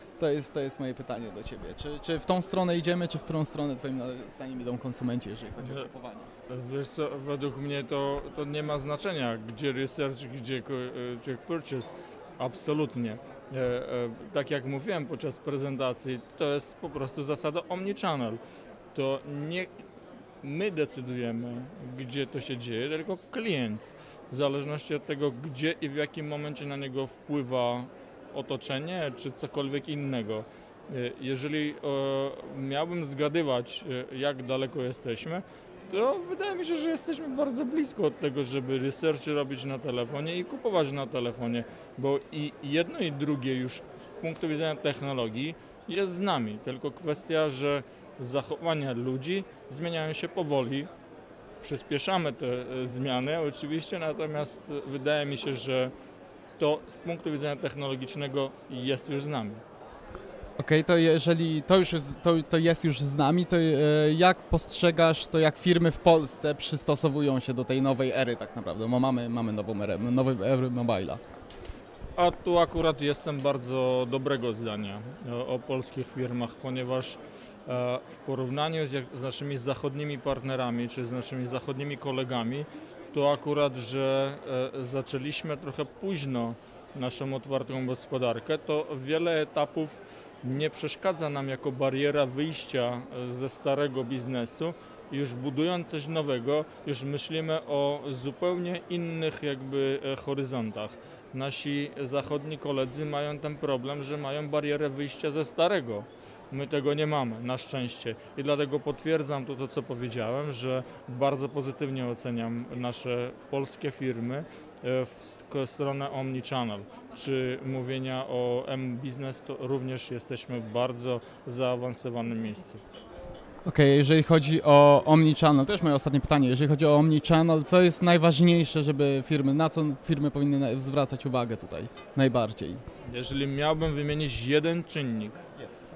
To jest, to jest moje pytanie do Ciebie. Czy, czy w tą stronę idziemy, czy w którą stronę Twoim zdaniem idą konsumenci, jeżeli chodzi o Nie. kupowanie? Wiesz co, według mnie to, to nie ma znaczenia, gdzie research, gdzie, e, gdzie purchase. Absolutnie. E, e, tak jak mówiłem podczas prezentacji, to jest po prostu zasada omnichannel. To nie my decydujemy, gdzie to się dzieje, tylko klient. W zależności od tego, gdzie i w jakim momencie na niego wpływa otoczenie czy cokolwiek innego. E, Jeżeli e, miałbym zgadywać, e, jak daleko jesteśmy, to wydaje mi się, że jesteśmy bardzo blisko od tego, żeby researchy robić na telefonie i kupować na telefonie, bo i jedno i drugie już z punktu widzenia technologii jest z nami, tylko kwestia, że zachowania ludzi zmieniają się powoli. Przyspieszamy te zmiany oczywiście, natomiast wydaje mi się, że to z punktu widzenia technologicznego jest już z nami. Okej, to jeżeli to już jest, to, to jest już z nami, to e, jak postrzegasz to, jak firmy w Polsce przystosowują się do tej nowej ery tak naprawdę? Bo mamy, mamy nową erę, nowej ery mobile'a. A tu akurat jestem bardzo dobrego zdania o, o polskich firmach, ponieważ e, w porównaniu z naszymi zachodnimi partnerami czy z naszymi zachodnimi kolegami, to akurat, że e, zaczęliśmy trochę późno naszą otwartą gospodarkę, to wiele etapów nie przeszkadza nam jako bariera wyjścia e, ze starego biznesu. Już budując coś nowego, już myślimy o zupełnie innych jakby e, horyzontach. Nasi zachodni koledzy mają ten problem, że mają barierę wyjścia ze starego. My tego nie mamy, na szczęście. I dlatego potwierdzam to, to co powiedziałem, że bardzo pozytywnie oceniam nasze polskie firmy e, w stronę omnichannel. Czy mówienia o M-Business, to również jesteśmy w bardzo zaawansowanym miejscu. Okej, jeżeli chodzi o omnichannel, to już moje ostatnie pytanie. Jeżeli chodzi o omnichannel, co jest najważniejsze, żeby firmy, na co firmy powinny zwracać uwagę tutaj najbardziej? Jeżeli miałbym wymienić jeden czynnik,